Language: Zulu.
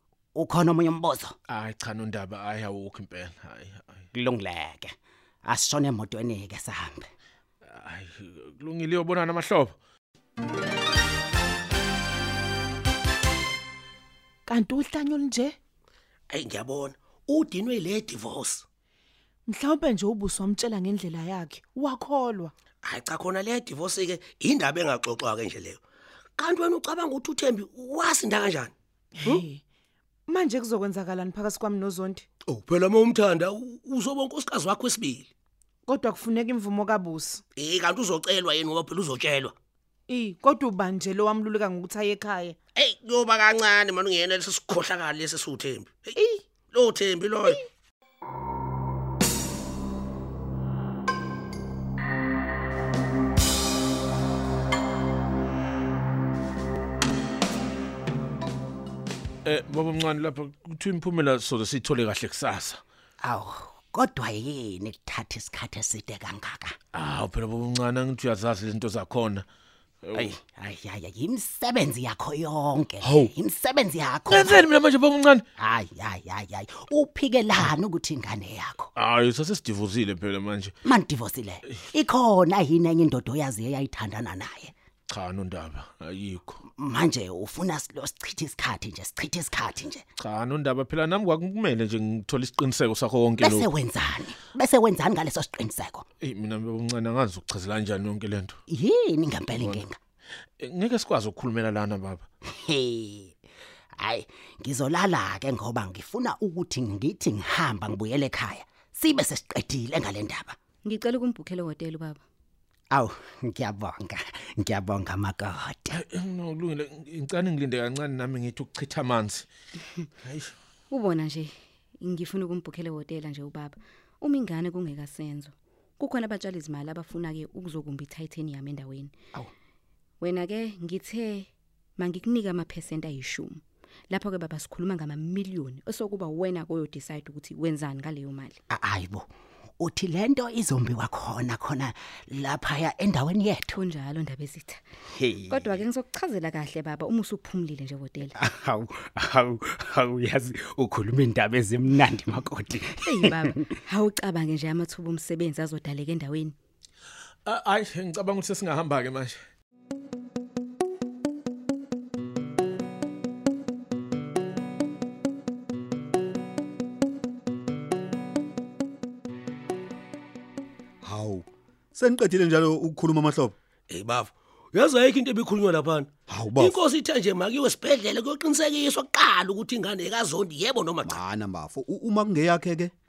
Ukhona omunye umbuzo? Hayi cha nondaba hayi awukho impela. Hayi hayi. kulungileke asishone emotweni ke sahambe Hayi kulungile uyobonana amahlobo. kanti uhlanyo nje Ayi ngiyabona, udinwe ile divorce. mhlawumbe nje ubuso wamtshela ngendlela yakhe wakholwa Hayi cha khona le divorce ke indaba engaxoxwa ke nje leyo. Kanti wena ucabanga ukuthi uThembi wasinda kanjani? hey manje kuzokwenzakalani phakathi kwami nozondi Oh phela uma umthanda u- uzoba unkosikazi wakho wesibili. kodwa kufuneka imvumo kabusi Eh kanti uzocelwa yena ngoba phela uzotshelwa. i kodwa ubanje lo wamluleka ngokuthi aye ekhaya Ey kuyoba kancane manje ungena lesi sikhohlakala lesi suThembi. Eyi. lo Thembi loyo. Eh baba mncane lapha kuthi imphumela soze sithole kahle kusasa. awu kodwa yini kuthatha isikhathi eside kangaka Ah phela baba mncane angithi uyazazi izinto zakhona. ayi ayi yimsebenzi yakho yonke Hawu. imsebenzi yakho Kenzeni mina manje baba mncane? hayi hayi hayi hayi uphikelana ukuthi ingane yakho Hayi sasesidivuzile phela manje. mandivosile ikhona yini enye indoda oyaziyo eyayithandana naye Cha nondaba ayikho. manje ufuna silo sichithe isikhathi nje sichithe isikhathi nje Cha nondaba phela nami kwakumele nje ngithole isiqiniseko sakho konke bese lokho. wenzani bese wenzani ngaleso siqiniseko Eh mina baba mncane angazi ukuchazela kanjani yonke lento. yini ngempela inkinga Eh, Ngeke sikwazi ukukhulumela lana baba. Hey. Hayi, ngizolala ke ngoba ngifuna ukuthi ngithi ngihamba ngibuyele ekhaya. Sibe sesiqedile ngalendaba. ngicela ukumbhukhela hotel baba Aw, ngiyabonga. Ngiyabonga makoti. Eh, No kulungile ngicane ngilinde kancane nami ngithi ukuchitha amanzi. ubona nje ngifuna ukumbhukhela hotel nje ubaba uma ingane kungekasenzo kukhona abatshali izimali abafuna ke ukuzokumba iTitanium endaweni Awu. wena ke ngithe mangikunika ama percent ayishumi lapho ke baba sikhuluma ngama million esokuba wena koyo decide ukuthi wenzani ngaleyo mali A- Ayibo. Uthi lento izombiwa khona khona lapha ya endaweni yethu. kunjalo ndaba ezitha Hey. kodwa ke ngizokuchazela kahle baba uma usuphumlile nje hotel Awu, awu, awu yazi ukhuluma indaba ezimnandi makoti. eyi baba awucabange nje amathuba omsebenzi azodaleka endaweni Ah, Hayi ngicabanga ukuthi sesingahamba ke manje. Hawu. Seniqedile njalo ukukhuluma amahlobo. Hey baba, uyazi ayikho into ebikhulunywa lapha. Hawu, bafo. Inkosi ithe nje makiwe sibhedlele kuyoqinisekiswa kuqala ukuthi ingane ekazondi yebo noma cha. Mana bafo u- uma kungeyakhe ke